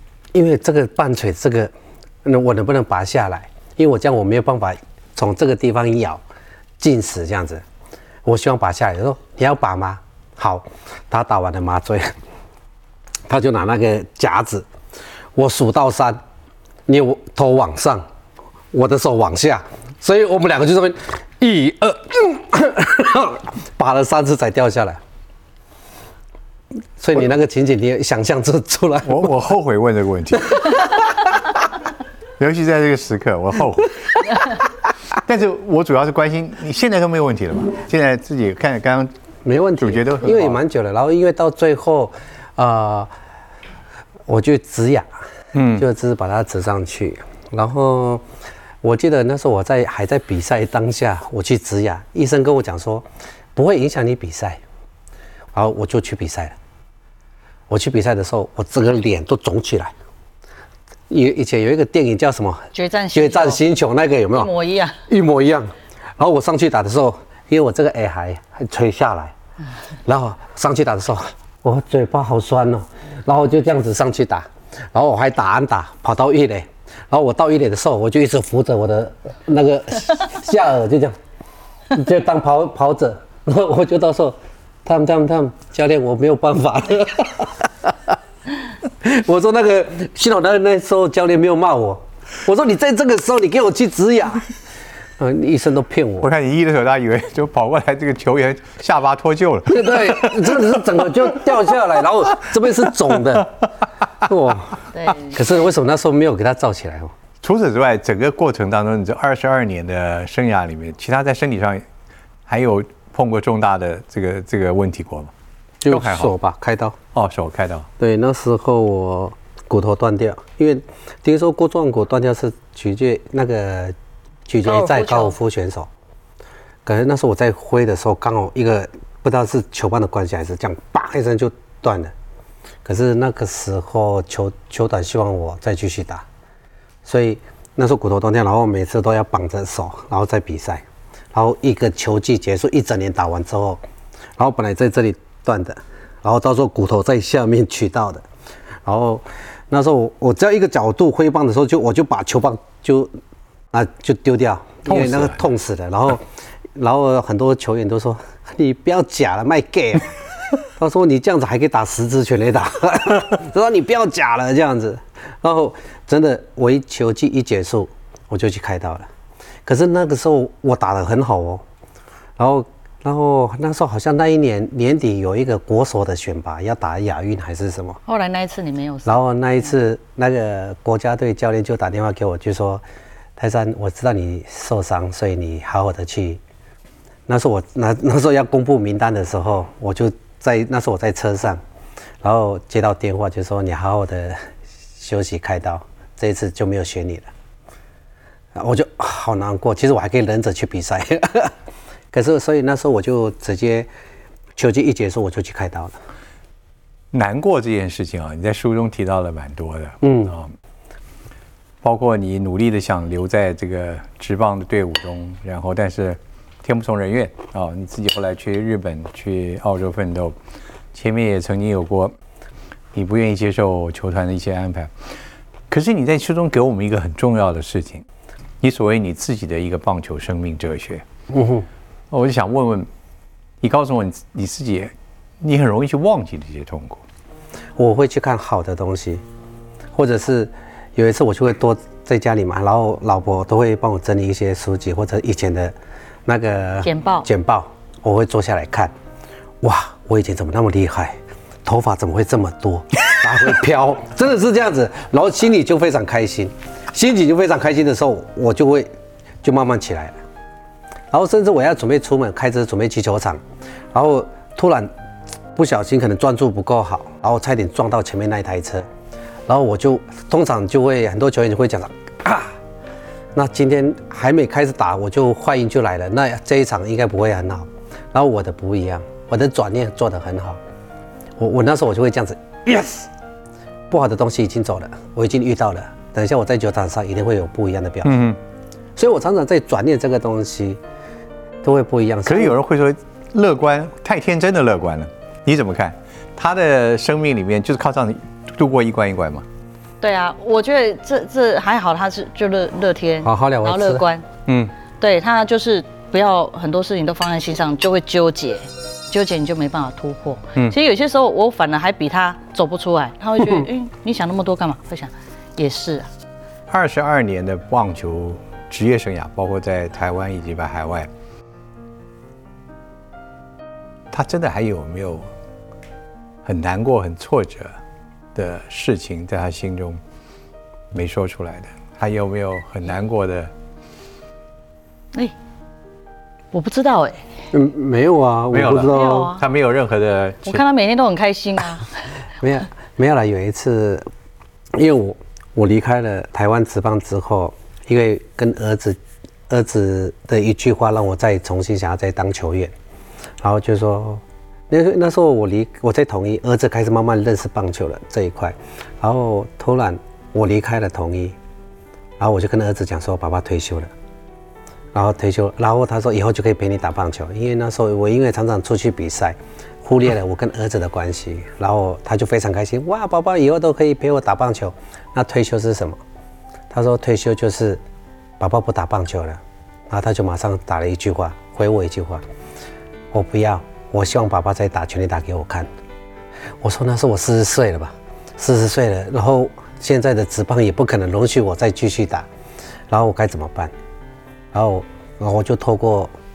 因为这个半垂这个，那我能不能拔下来？因为我这样我没有办法从这个地方咬进食这样子，我希望拔下来。他说你要拔吗？好，他打完了麻醉，他就拿那个夹子，我数到三，你我头往上，我的手往下，所以我们两个就这么一二，拔了三次才掉下来。所以你那个情景，你也想象出出来。我我后悔问这个问题，尤其在这个时刻，我后悔。但是我主要是关心你现在都没有问题了吧？现在自己看刚刚没问题，主角都因为也蛮久了，然后因为到最后，呃，我就止牙，嗯，就只是把它植上去，然后我记得那时候我在还在比赛当下，我去止牙，医生跟我讲说不会影响你比赛，然后我就去比赛了。我去比赛的时候，我整个脸都肿起来。以以前有一个电影叫什么决战《决战星星球》，那个有没有？一模一样。一模一样。然后我上去打的时候，因为我这个耳还还垂下来，然后上去打的时候，我嘴巴好酸哦，然后我就这样子上去打，然后我还打安打，跑到一垒，然后我到一垒的时候，我就一直扶着我的那个下颚，就这样，就当跑跑者，然后我就到时候，他们他们他们教练我没有办法了。我说那个幸好那那时候教练没有骂我，我说你在这个时候你给我去止痒，嗯，医生都骗我我，看你一的时候，他以为就跑过来，这个球员下巴脱臼了。对对，真的是整个就掉下来，然后这边是肿的，哇！对，可是为什么那时候没有给他罩起来哦？除此之外，整个过程当中，你这二十二年的生涯里面，其他在身体上还有碰过重大的这个这个问题过吗？就还好手吧，开刀。哦，手开刀，对，那时候我骨头断掉，因为听说郭壮骨断掉是取决那个取决于在高尔夫选手。可是那时候我在挥的时候，刚好一个不知道是球棒的关系还是这样，叭一声就断了。可是那个时候球球短希望我再继续打，所以那时候骨头断掉，然后每次都要绑着手，然后再比赛，然后一个球季结束一整年打完之后，然后本来在这里断的，然后到时候骨头在下面取到的，然后那时候我我只要一个角度挥棒的时候，就我就把球棒就啊就丢掉，因为那个痛死了。然后然后很多球员都说你不要假了，卖 gay。他说你这样子还可以打十支全垒打，他说你不要假了这样子。然后真的我一球季一结束，我就去开刀了。可是那个时候我打得很好哦，然后然后那时候好像那一年年底有一个国手的选拔要打亚运还是什么，后来那一次你没有，然后那一次那个国家队教练就打电话给我，就说泰山，我知道你受伤，所以你好好的去。那时候我那 那时候要公布名单的时候，我就在那时候我在车上，然后接到电话就说你好好的休息开刀，这一次就没有选你了。啊我就好难过，其实我还可以忍着去比赛，可是所以那时候我就直接球季一结束我就去开刀了。难过这件事情啊，你在书中提到了蛮多的，嗯。啊，包括你努力的想留在这个职棒的队伍中，然后但是天不从人愿。啊，你自己后来去日本、去澳洲奋斗，前面也曾经有过你不愿意接受球团的一些安排，可是你在书中给我们一个很重要的事情，你所谓你自己的一个棒球生命哲学，嗯哼，我就想问问，你告诉我你你自己，你很容易去忘记这些痛苦。我会去看好的东西，或者是有一次我就会多在家里嘛，然后老婆都会帮我整理一些书籍或者以前的那个简报简报，我会坐下来看。哇，我以前怎么那么厉害？头发怎么会这么多？哪会飘？真的是这样子，然后心里就非常开心，心情就非常开心的时候，我就会就慢慢起来。然后甚至我要准备出门开车准备去球场，然后突然不小心可能专注不够好，然后差点撞到前面那一台车，然后我就通常就会很多球员就会讲啊，那今天还没开始打我就坏运就来了，那这一场应该不会很好。然后我的不一样，我的转念做得很好，我我那时候我就会这样子，yes，不好的东西已经走了，我已经遇到了，等一下我在酒场上一定会有不一样的表现。嗯，所以我常常在转念这个东西都会不一样。可是有人会说乐观太天真的乐观了，你怎么看？他的生命里面就是靠这样度过一关一关嘛。对啊，我觉得这这还好，他是就乐乐天，好好了我吃然后乐观，嗯，对他就是不要很多事情都放在心上，就会纠结，纠结你就没办法突破。嗯，其实有些时候我反而还比他走不出来，他会觉得，嗯，你想那么多干嘛？会想，也是啊，二十二年的棒球职业生涯，包括在台湾以及在海外，他真的还有没有很难过、很挫折的事情在他心中没说出来的？还有没有很难过的？哎，我不知道哎，嗯，没有啊，我没有了不知道没有啊他没有任何的我看他每天都很开心啊，没有没有了。有一次，因为我我离开了台湾职棒之后，因为跟儿子儿子的一句话让我再重新想要再当球员，然后就说那那时候我离我在统一，儿子开始慢慢认识棒球了这一块，然后突然我离开了统一，然后我就跟儿子讲说，爸爸退休了。然后退休，然后他说以后就可以陪你打棒球，因为那时候我因为常常出去比赛，忽略了我跟儿子的关系，然后他就非常开心，哇，宝宝以后都可以陪我打棒球。那退休是什么？他说退休就是宝宝不打棒球了，然后他就马上打了一句话，回我一句话，我不要，我希望爸爸再打全力打给我看。我说那是我四十岁了吧，四十岁了，然后现在的职棒也不可能容许我再继续打，然后我该怎么办？然后，然后我就透过